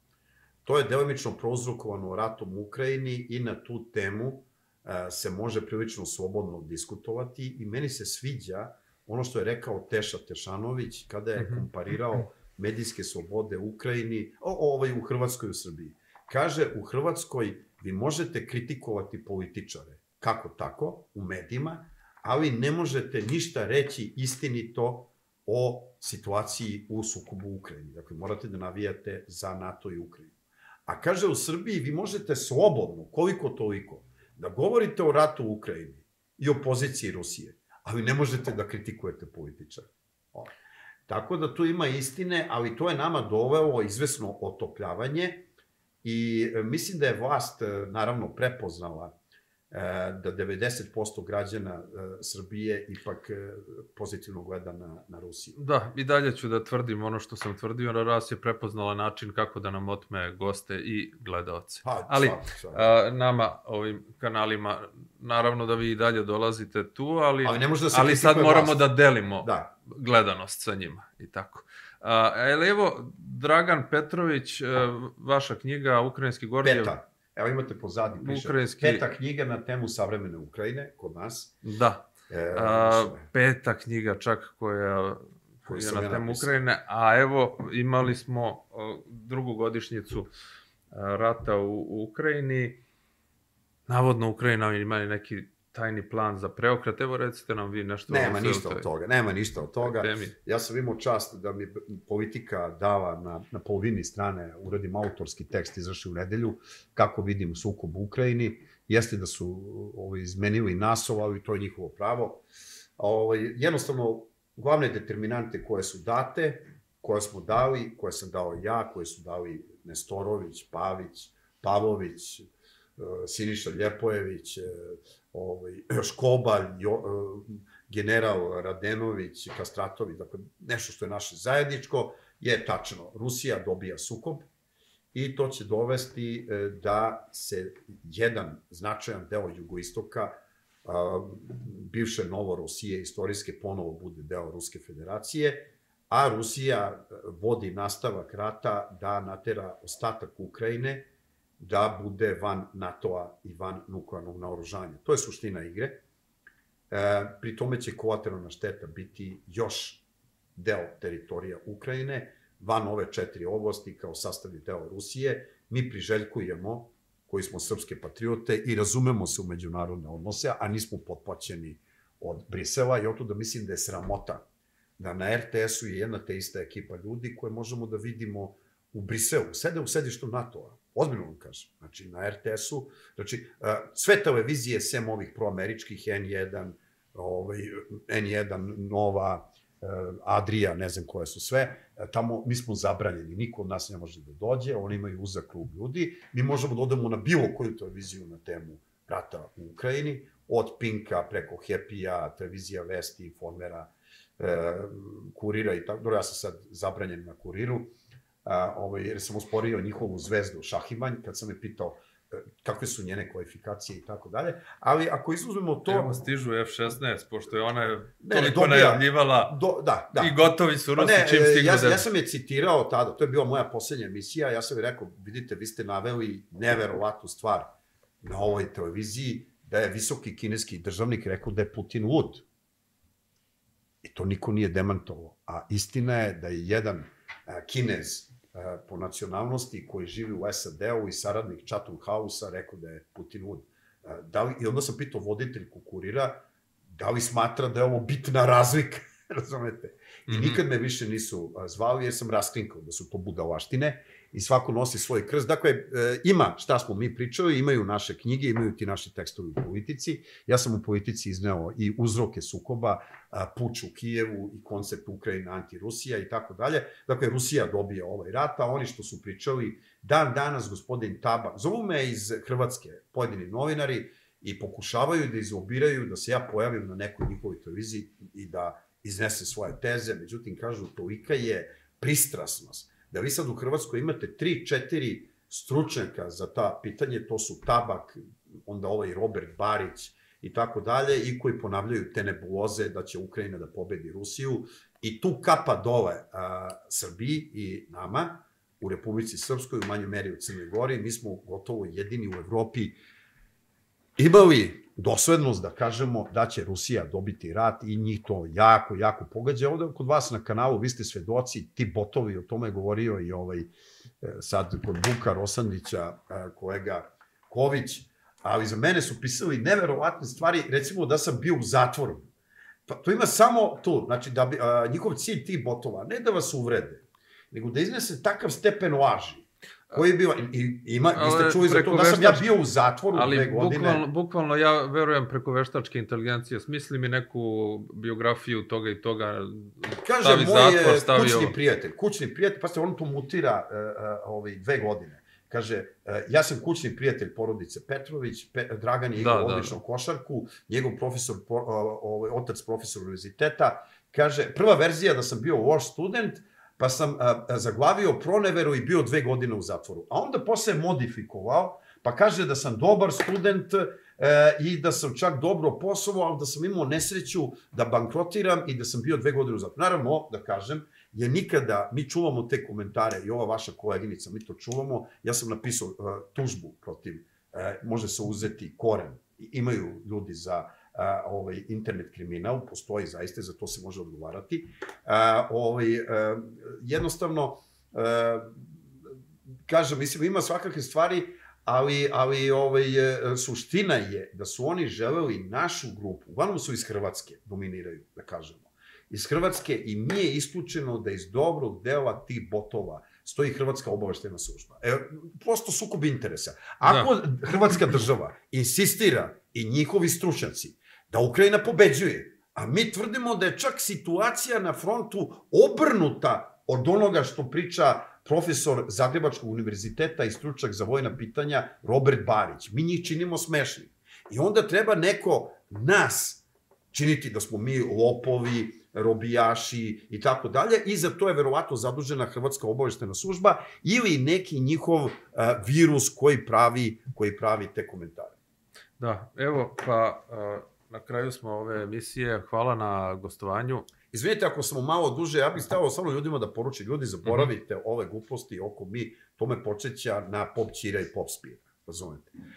To je delimično prouzrokovano ratom u Ukrajini i na tu temu se može prilično slobodno diskutovati i meni se sviđa ono što je rekao Teša Tešanović kada je mhm. komparirao medijske slobode u Ukrajini, o, ovaj u Hrvatskoj u Srbiji. Kaže, u Hrvatskoj vi možete kritikovati političare, kako tako, u medijima, ali ne možete ništa reći istinito o situaciji u sukobu u Ukrajini. Dakle, morate da navijate za NATO i Ukrajinu. A kaže, u Srbiji vi možete slobodno, koliko toliko, da govorite o ratu u Ukrajini i o poziciji Rusije, ali ne možete da kritikujete političara. Tako da tu ima istine, ali to je nama dovelo izvesno otopljavanje i e, mislim da je vlast e, naravno prepoznala e, da 90% građana Srbije ipak pozitivno gleda na, na Rusiju. Da, i dalje ću da tvrdim ono što sam tvrdio, na ras je prepoznala način kako da nam otme goste i gledaoce. Pa, Ali svak, svak. A, nama, ovim kanalima, naravno da vi i dalje dolazite tu, ali, ali, ne može da se ali sad moramo vlast. da delimo da. gledanost sa njima i tako. A, evo, Dragan Petrović, e, vaša knjiga Ukrajinski Gordijev. Peta. Evo imate pozadi, piše. Ukrajinski... Peta knjiga na temu savremene Ukrajine, kod nas. Da. E, a, peta knjiga čak koja koja je na temu. Ukrajine, a evo imali smo drugu godišnjicu rata u, u Ukrajini. Navodno Ukrajina imali neki tajni plan za preokret. Evo recite nam vi nešto. Nema ništa od toga, nema ništa od toga. Temi. Ja sam imao čast da mi politika dava na, na polovini strane, uradim autorski tekst, izašli u nedelju, kako vidim sukob u Ukrajini. Jeste da su ovaj, izmenili nasov, ali to je njihovo pravo. Ovaj, jednostavno, glavne determinante koje su date, koje smo dali, koje sam dao ja, koje su dali Nestorović, Pavić, Pavlović, Siniša Ljepojević, eh, ovaj, Škobalj, eh, general Radenović, Kastratović, dakle, nešto što je naše zajedničko, je tačno. Rusija dobija sukob i to će dovesti eh, da se jedan značajan deo jugoistoka bivše Novorosije istorijske ponovo bude deo Ruske federacije, a Rusija vodi nastavak rata da natera ostatak Ukrajine da bude van NATO-a i van nuklearnog naoružanja. To je suština igre. E, pri tome će kolateralna šteta biti još deo teritorija Ukrajine, van ove četiri oblasti kao sastavni deo Rusije. Mi priželjkujemo, koji smo srpske patriote i razumemo se u međunarodne odnose, a nismo potplaćeni od Brisela i oto da mislim da je sramota da na RTS-u je jedna te ista ekipa ljudi koje možemo da vidimo u Briselu, sede u sedištu NATO-a Ozbiljno vam kažem. Znači, na RTS-u, znači, sve televizije, sem ovih proameričkih, N1, ovaj, N1, Nova, Adria, ne znam koje su sve, tamo mi smo zabranjeni, niko od nas ne može da dođe, oni imaju uzak klub ljudi, mi možemo da odemo na bilo koju televiziju na temu rata u Ukrajini, od Pinka preko Happy-a, televizija Vesti, Informera, Kurira i tako, dobro, ja sam sad zabranjen na Kuriru, a, ovaj, jer sam usporio njihovu zvezdu Šahimanj, kad sam je pitao e, kakve su njene kvalifikacije i tako dalje. Ali ako izuzmemo to... Evo stižu F-16, pošto je ona ne, toliko dobija, najavljivala do, da, da. i gotovi su pa Rusi ne, čim e, stignu. Ja, da... ja sam je citirao tada, to je bila moja poslednja emisija, ja sam je rekao, vidite, vi ste naveli neverovatnu stvar na ovoj televiziji, da je visoki kineski državnik rekao da je Putin lud. I to niko nije demantovao. A istina je da je jedan a, kinez E, po nacionalnosti koji živi u SAD-u i saradnik Chatham House-a rekao da je Putin lud. E, da li, I onda sam pitao voditelj kukurira da li smatra da je ovo bitna razlika, razumete? I mhm. nikad me više nisu zvali jer sam raskrinkao da su to budalaštine i svako nosi svoj krst. Dakle, e, ima šta smo mi pričali, imaju naše knjige, imaju ti naši tekstovi u politici. Ja sam u politici izneo i uzroke sukoba, puč u Kijevu i koncept Ukrajina anti-Rusija i tako dalje. Dakle, Rusija dobija ovaj rat, a oni što su pričali, dan danas gospodin Tabak, zovu me iz Hrvatske pojedini novinari i pokušavaju da izobiraju da se ja pojavim na nekoj njihovoj televiziji i da iznese svoje teze, međutim, kažu, tolika je pristrasnost da vi sad u Hrvatskoj imate tri, četiri stručnjaka za ta pitanje, to su Tabak, onda ovaj Robert Barić i tako dalje, i koji ponavljaju te nebuloze da će Ukrajina da pobedi Rusiju. I tu kapa dole a, Srbiji i nama, u Republici Srpskoj, u manjoj meri u Crnoj Gori, mi smo gotovo jedini u Evropi imali doslednost da kažemo da će Rusija dobiti rat i njih to jako, jako pogađa. Ovde kod vas na kanalu, vi ste svedoci, ti botovi, o tome je govorio i ovaj, e, sad kod Buka Rosandića, e, kolega Ković, ali za mene su pisali neverovatne stvari, recimo da sam bio u zatvoru. Pa to ima samo tu, znači da bi, a, njihov cilj tih botova, ne da vas uvrede, nego da iznese takav stepen laži, koji je bio, i, ima, vi ste čuli za to da sam ja bio u zatvoru ali dve godine. Bukvalno, bukvalno ja verujem preko veštačke inteligencije, smisli mi neku biografiju toga i toga, Kaže, stavi moj zatvor, stavi kućni ovo. prijatelj, kućni prijatelj, pa se on to mutira uh, uh, ovaj, dve godine. Kaže, uh, ja sam kućni prijatelj porodice Petrović, Pe, Dragan je igrao da, da, odličnu da. košarku, njegov profesor, po, uh, ovaj, otac profesor univerziteta, kaže, prva verzija da sam bio wash student, pa sam a, a, zaglavio proneveru i bio dve godine u zatvoru. A onda posle modifikovao, pa kaže da sam dobar student e, i da sam čak dobro poslovao, ali da sam imao nesreću da bankrotiram i da sam bio dve godine u zatvoru. Naravno, da kažem, je nikada, mi čuvamo te komentare i ova vaša koleginica, mi to čuvamo, ja sam napisao uh, tužbu protiv, uh, može se uzeti koren, imaju ljudi za a, ovaj, internet kriminal, postoji zaista, za to se može odgovarati. A, ovaj, a, jednostavno, a, kažem, mislim, ima svakakve stvari, ali, ali ovaj, suština je da su oni želeli našu grupu, uglavnom su iz Hrvatske, dominiraju, da kažemo, iz Hrvatske i nije isključeno da iz dobrog dela tih botova stoji Hrvatska obaveštena služba. E, prosto sukob interesa. Ako da. Hrvatska država insistira i njihovi stručnjaci da Ukrajina pobeđuje. A mi tvrdimo da je čak situacija na frontu obrnuta od onoga što priča profesor Zagrebačkog univerziteta i stručak za vojna pitanja Robert Barić. Mi njih činimo smešni. I onda treba neko nas činiti da smo mi lopovi, robijaši i tako dalje i za to je verovatno zadužena Hrvatska obaveštena služba ili neki njihov uh, virus koji pravi, koji pravi te komentare. Da, evo, pa uh na kraju smo ove emisije. Hvala na gostovanju. Izvinite ako smo malo duže, ja bih stavio samo ljudima da poruči, ljudi zaboravite mm -hmm. ove gluposti oko mi, to me počeća na pop čira i pop spira, razumete?